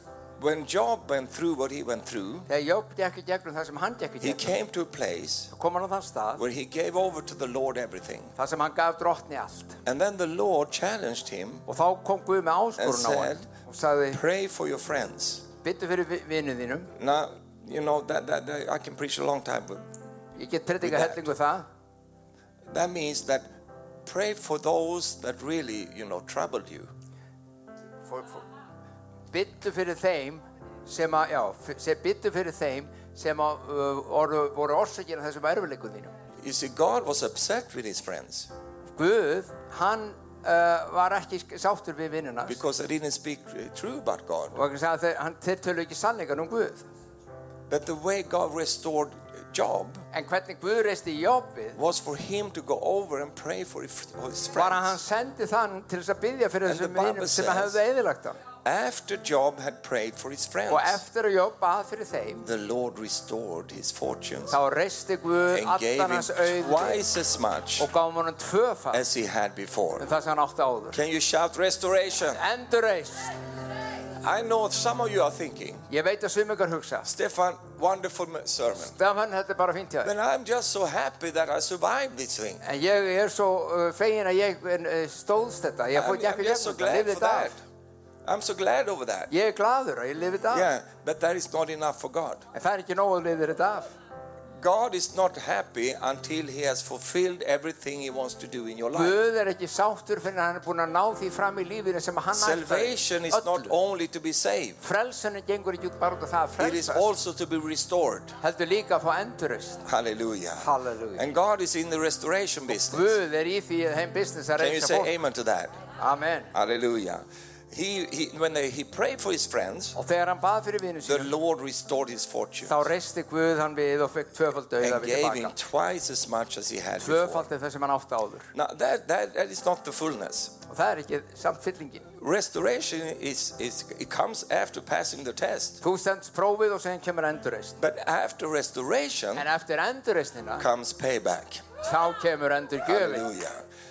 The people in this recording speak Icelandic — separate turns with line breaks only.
When Job went through what he went through,
Þegar Job gekk í gegnum það sem hann gekk í
he
gegnum,
came to a place
þá kom hann á þann stað
where he gave over to the Lord everything.
þar sem hann gaf drottni allt.
And then the Lord challenged him
Og þá kom Guð með áskorun á
And
hann
said-
og sagði,
pray for your friends.
byttu fyrir vi- vinnu þínum,
Now, you know, that, that, that- I can preach a long time, but
ég get predika
With that.
hellingu um það,
that means that pray for those that really, you know, troubled you.
for, for, byttu fyrir þeim sem að, já, f- sem byttu fyrir þeim sem að uh, orðu, voru orsakir af þessum erfileikum þínum.
You see, God was upset with his friends
Guð, hann uh, var ekki sk- sáttur við vinnuna og
because they didn't speak uh, true about God.
hann sagði að þeir, hann- þeir tölu ekki sannleikan um Guð.
But the way God restored Job
En hvernig Guð reisti Job við
was for him to go over and pray for his for his
var að hann
friends.
sendi þann til þess að byggja fyrir
And the
þessum
Bible
vinum sem
says-
hefði eðilagt hann
After Job had prayed for his
og
friends,
eftir að Job bað fyrir þeim
the Lord restored his fortunes
þá reisti Guð
and gave
allan
him
hans auði
twice as much
og gaf honum tvöfall
as he had before.
en það sem hann átti áður
Can you shout restoration?
endurreist,
I know some of you are thinking,
ég veit að sum ykkur hugsa
Stefan, wonderful m- sermon.
Stefan, þetta er bara fínt hjá þér
Then I'm just so happy that I survived this thing.
en ég er svo uh, fegin að ég uh, stóðst þetta ég
I'm,
fór ekki
I'm just so
gegnum þetta,
glad
lifði
for
þetta
that.
af
I'm so glad over that.
ég er gladur að ég lifði þetta af
Yeah, but that is not enough for God.
en það er ekki nóg að lifði þetta af
God is not happy until He has fulfilled everything He wants to do in your life.
Guð er ekki sáttur fyrir hann er búin að ná því fram í lífinu sem hann
Salvation is not
öllu.
only to be saved,
Frelsunin gengur ekki út bara út af það að
it is
frelsast,
also to be restored.
heldur líka að fá endurist.
Hallelujah.
Hallelujah.
And God is in the restoration business.
Guð er í því að heim business að
Can you
reysa
say
fólk.
amen to that?
Amen.
Hallelujah. He, he, when they, he prayed for his friends,
og þegar hann bað fyrir vinnu
the
sínum
Lord restored his fortune
þá reisti Guð hann við og fekk tvöfald dauða
and
við
gave him
tilbaka
twice as much as he had before.
tvöfald er það sem hann átti áður
Now, that, that, that is not the fullness.
og það er ekki samt fyllingin
Restoration is, is it comes after passing the test.
þú sendst prófið og sen kemur endurreist
But after restoration
en eftir endurreisnina
comes payback.
þá kemur endurgjöfin
Hallelujah.